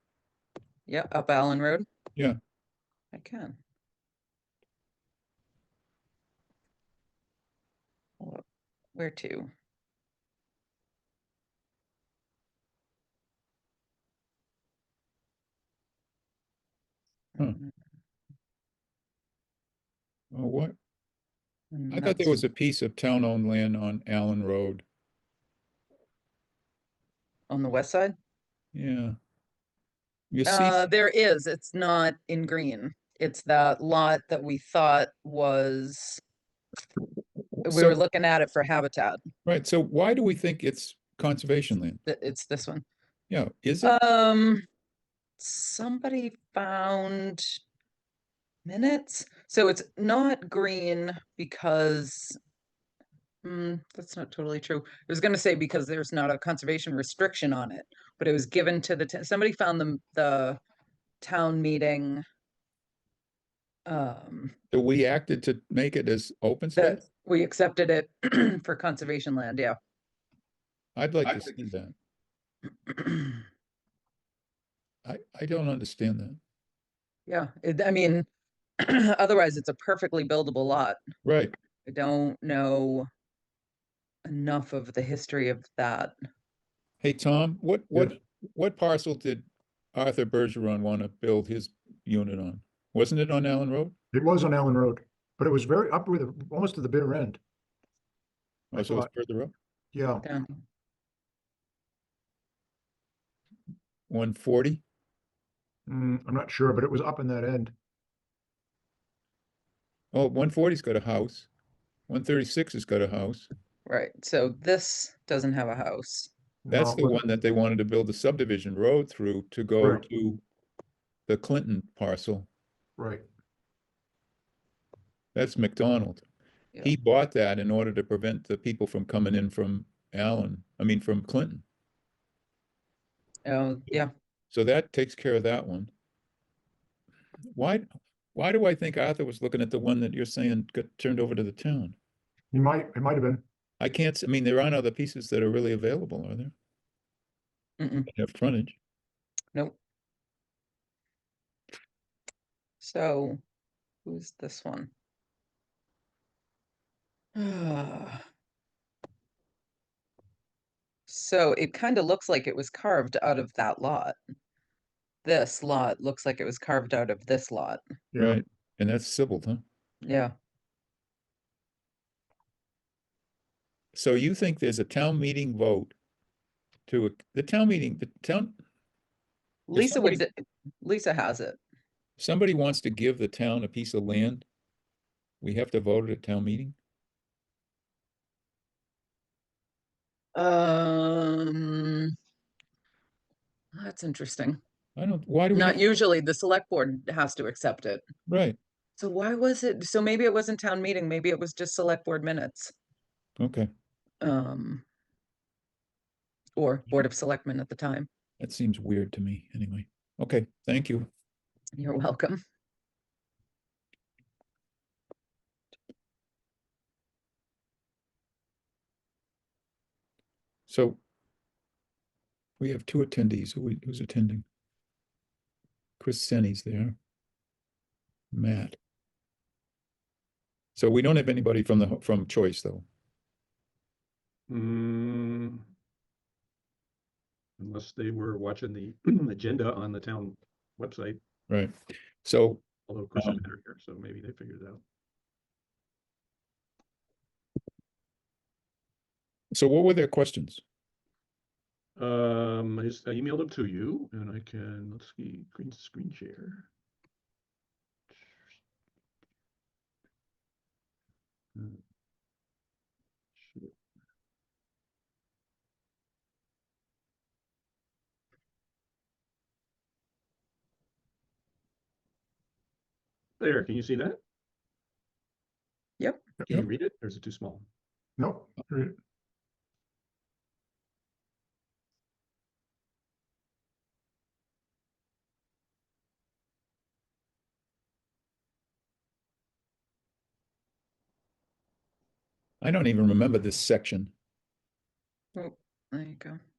Yep, up Allen Road? Yeah. I can. Hold up. Where to? Huh. Mm, Oh, what? I thought nuts. there was a piece of town-owned land on Allen Road. On the west side? Yeah. You see, Uh, there is, it's not in green. It's that lot that we thought was, we were so, looking at it for habitat. right, so why do we think it's conservation land? Th- It's this one. Yeah, is it? Um, somebody found minutes, so it's not green because. Mm, that's not totally true. I was gonna say because there's not a conservation restriction on it, but it was given to the, t- somebody found the, the town meeting. Um, That we acted to make it as open that space? we accepted it for conservation land, yeah. I'd like I to think see that. I, I don't understand that. Yeah, it, I mean, otherwise it's a perfectly buildable lot. Right, I don't know enough of the history of that. hey, Tom, what, what, what parcel did Arthur Bergeron want to build his unit on? Wasn't it on Allen Road? It was on Allen Road, but it was very up with, the- almost to the bitter end. Oh, so it's thought- further up, Yeah, down. one forty? mm, I'm not sure, but it was up in that end. Oh, one forty's got a house. One thirty-six has got a house. Right, so this doesn't have a house. That's No, the but- one that they wanted to build the subdivision road through to go Right. to the Clinton parcel. Right, That's McDonald. Yeah. He bought that in order to prevent the people from coming in from Allen, I mean, from Clinton. Oh, yeah, So that takes care of that one. Why, why do I think Arthur was looking at the one that you're saying got turned over to the town? it might, it might have been. I can't, s- I mean, there aren't other pieces that are really available, are there? mm-mm, That Have frontage. nope. So, who's this one? So it kind of looks like it was carved out of that lot. This lot looks like it was carved out of this lot, Yeah. Right, and that's Sybil, huh? yeah. So you think there's a town meeting vote to, ac- the town meeting, the town, If Lisa would, d- Lisa has it. somebody wants to give the town a piece of land? We have to vote at a town meeting? Um. That's interesting. I don't, why do we, Not have- usually, the select board has to accept it. right, So why was it, so maybe it wasn't town meeting, maybe it was just select board minutes. okay, Um. Or Board of Selectmen at the time. that seems weird to me, anyway. Okay, thank you. You're welcome. So we have two attendees, Who we- who's attending? Chris Senni's there. Matt. So we don't have anybody from the, from Choice, though. Mm. Unless they were watching the agenda on the town website, Right, so although of course Um, I'm better here, so maybe they figured it out. So what were their questions? Um, I just I emailed them to you and I can, let's see, green screen share. Uh, shoot. There, can you see that? Yep. Can you Yep. read it or is it too small? No, right. I don't even remember this section. Oh, There you go.